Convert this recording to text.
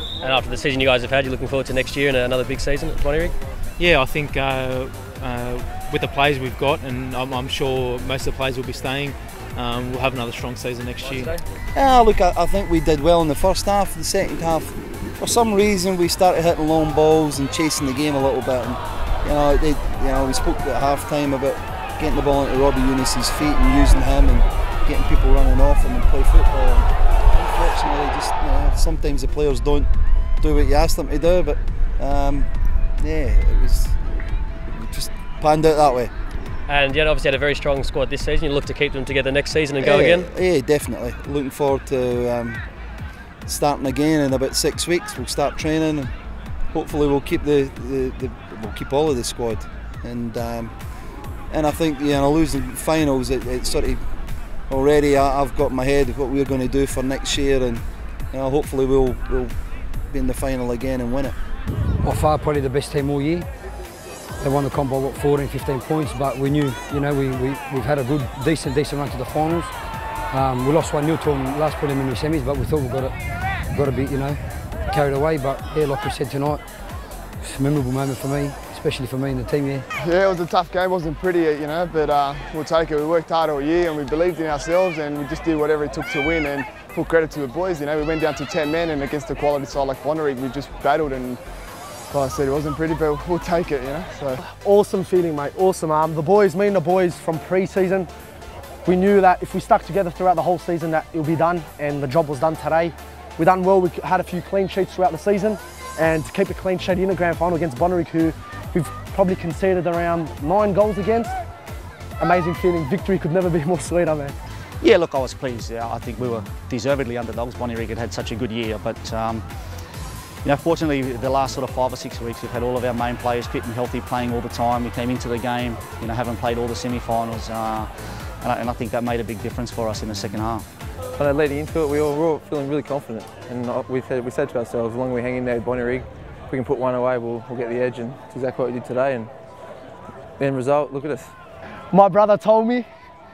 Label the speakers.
Speaker 1: And after the season you guys have had, you're looking forward to next year and another big season at Bonnyrigg?
Speaker 2: Yeah, I think uh, uh, with the players we've got, and I'm, I'm sure most of the players will be staying, um, we'll have another strong season next year.
Speaker 3: Yeah, look, I, I think we did well in the first half. The second half, for some reason, we started hitting long balls and chasing the game a little bit. And, you know, they, you know, we spoke at half time about getting the ball into Robbie Eunice's feet and using him and getting people running off him and play football. Unfortunately, just you know, sometimes the players don't do what you ask them to do. But um, yeah, it was it just panned out that way.
Speaker 1: And you obviously had a very strong squad this season. You look to keep them together next season and go
Speaker 3: yeah,
Speaker 1: again.
Speaker 3: Yeah, definitely. Looking forward to um, starting again in about six weeks. We'll start training and hopefully we'll keep the, the, the we'll keep all of the squad. And um, and I think you know losing finals it, it sort of already I, I've got my head what we're going to do for next year, and you know, hopefully we'll we'll be in the final again and win it.
Speaker 4: By far, probably the best team all year. They won the comp by what 14, 15 points, but we knew, you know, we, we we've had a good, decent, decent run to the finals. Um, we lost one 0 to them last preliminary semis, but we thought we got it, got a bit, you know, carried away. But yeah, like we said tonight, it's a memorable moment for me, especially for me and the team. Yeah.
Speaker 5: Yeah, it was a tough game. It wasn't pretty, you know, but uh, we'll take it. We worked hard all year and we believed in ourselves and we just did whatever it took to win. And full credit to the boys. You know, we went down to 10 men and against a quality side like Bonnyrigg, we just battled and. Like I said, it wasn't pretty, but we'll take it, you know. So
Speaker 6: awesome feeling, mate. Awesome. Um, the boys, me and the boys from pre-season, we knew that if we stuck together throughout the whole season, that it would be done, and the job was done today. We done well. We had a few clean sheets throughout the season, and to keep a clean sheet in the grand final against Bonnyrigg, who we've probably conceded around nine goals against. Amazing feeling. Victory could never be more sweeter, man.
Speaker 7: Yeah, look, I was pleased. I think we were deservedly underdogs. Bonnyrigg had had such a good year, but. Um, you know, fortunately, the last sort of five or six weeks, we've had all of our main players fit and healthy, playing all the time. We came into the game, you know, having played all the semi-finals, uh, and, I, and, I, think that made a big difference for us in the second half.
Speaker 8: But leading into it, we all were all feeling really confident, and we said, we said to ourselves, as long as we hang in there with Bonnyrigg, we can put one away, we'll, we'll get the edge, and it's exactly what we did today. And the end result, look at us.
Speaker 6: My brother told me